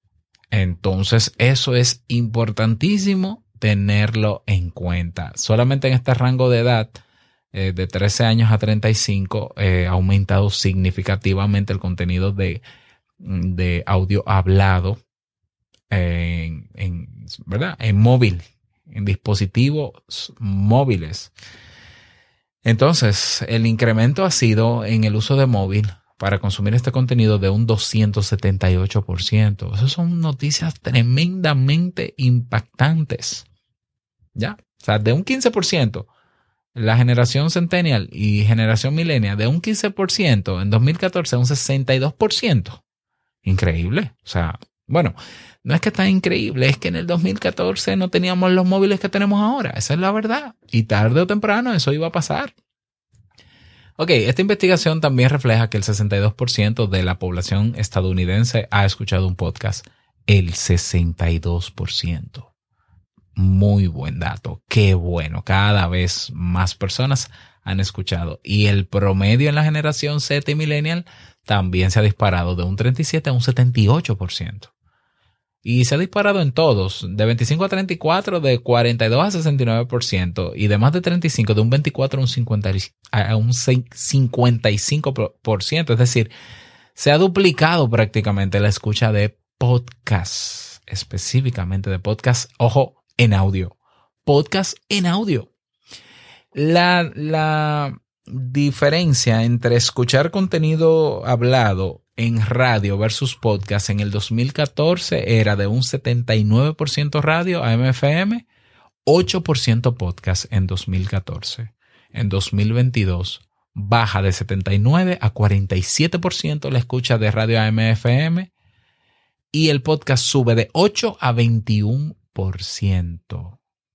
Entonces, eso es importantísimo tenerlo en cuenta. Solamente en este rango de edad, eh, de 13 años a 35, eh, ha aumentado significativamente el contenido de, de audio hablado en, ¿verdad? en móvil, en dispositivos móviles. Entonces, el incremento ha sido en el uso de móvil para consumir este contenido de un 278%. Esas son noticias tremendamente impactantes. ¿Ya? O sea, de un 15%, la generación centennial y generación millennial, de un 15%, en 2014 un 62%. Increíble. O sea, bueno, no es que está increíble, es que en el 2014 no teníamos los móviles que tenemos ahora. Esa es la verdad. Y tarde o temprano eso iba a pasar. Ok, esta investigación también refleja que el 62% de la población estadounidense ha escuchado un podcast. El 62%. Muy buen dato. Qué bueno. Cada vez más personas han escuchado. Y el promedio en la generación Z y millennial también se ha disparado de un 37 a un 78%. Y se ha disparado en todos, de 25 a 34, de 42 a 69%, y de más de 35, de un 24 a un, 50, a un 55%. Es decir, se ha duplicado prácticamente la escucha de podcasts, específicamente de podcasts, ojo, en audio. Podcast en audio. La, la diferencia entre escuchar contenido hablado en radio versus podcast en el 2014 era de un 79% radio a MFM, 8% podcast en 2014. En 2022 baja de 79 a 47% la escucha de radio a MFM y el podcast sube de 8 a 21%.